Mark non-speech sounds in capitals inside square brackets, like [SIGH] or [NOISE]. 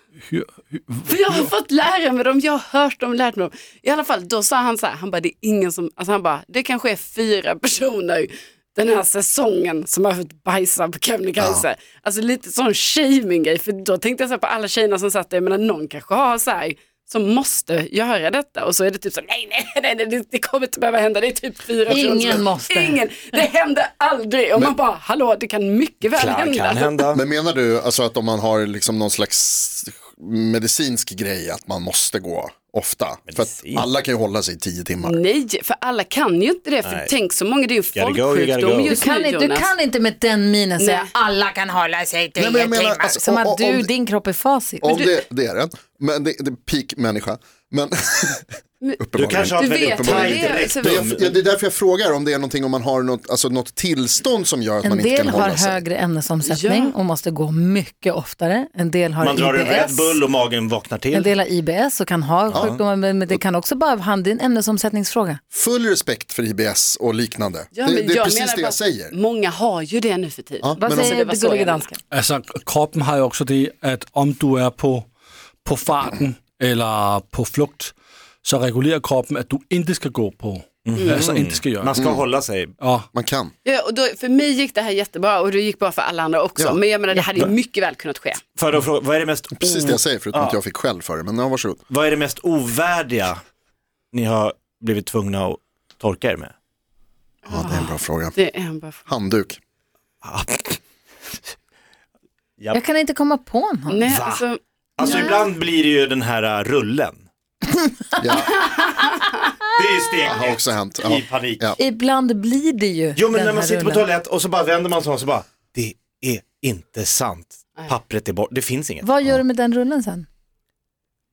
Hør, hør, För jag har fått lära mig dem, jag har hört dem, lärt mig dem. I alla fall, då sa han så här, han bara, det är ingen som, alltså han bara, det kanske är fyra personer den här säsongen som har fått bajsa på Kebnekaise. Alltså lite sån shaming-grej, för då tänkte jag så här på alla tjejerna som satt där, jag menar någon kanske har så här, som måste göra detta och så är det typ så här, nej, nej, nej, nej, det, det kommer inte behöva hända, det är typ fyra personer. Ingen som- måste. Ingen, det händer aldrig. Och man bara, hallå, det kan mycket väl Klart hända. kan hända. Men menar du alltså att om man har liksom någon slags medicinsk grej att man måste gå ofta? För Medicin? att alla kan ju hålla sig i tio timmar. Nej, för alla kan ju inte det. För Nej. tänk så många, det är ju Gotta go, you gotta folksjukdom go. Du just kan, nu inte, du Jonas. kan inte med den minen säga Nej. alla kan hålla sig till Nej, men jag menar, timmar. alltså, Som om- att om- du, om- din kropp är facit. Om det, det är den. Men det, det är peak människa. Men [LAUGHS] Du uppenbarligen. kanske har Du ett väldigt vet vad det uppenbarligen är. direkt. Men Alltså, jag, ja, det är därför jag frågar om det är någonting om man har något, alltså något tillstånd som gör att En man inte del kan har hålla sig. högre ämnesomsättning och måste gå mycket oftare. En del har Man drar en Red IBS. Bull och magen vaknar En till. del har IBS och kan ha sjukdomar, men men det kan också bara handla om en ämnesomsättningsfråga. Full respekt för IBS och liknande. Ja, det, men det är jag precis menar det bara Mm. jag att säger. Många har ju det nu för tiden. Ja, Vad men om, säger var det så gullige jag dansken? Altså, kroppen har jo også det, at om du er på, på farten eller på flugt, så regulerer kroppen, at du ikke skal gå på Alltså inte ska göra. Man Mm. ska hålla sig. Ja, Man kan. Ja, och då, för mig gick det här jättebra och det gick bra för alla andra också. Ja. Men jag menar det hade ju mycket väl kunnat ske. För att fråga, vad är det mest, Precis o- det jag säger, förutom Ja. att jag fick skäll för det. Men ja, varsågod. vad är det mest ovärdiga ni har blivit tvungna att torka er med? Ja, det är en bra fråga. Det är en bra fråga. Handduk. Ja. Jag kan inte komma på någon. Nej, Va? alltså, Alltså ibland blir det ju den här äh, rullen. Ja, [LAUGHS] Det är ju det har steget också hänt. Ja. i panik. Ja. Ibland blir det ju Jo men den när man här sitter på rullen. toalett och så bara vänder man sig om och så bara, det är inte sant. Pappret är bort, det finns inget. Vad gör du med den rullen sen?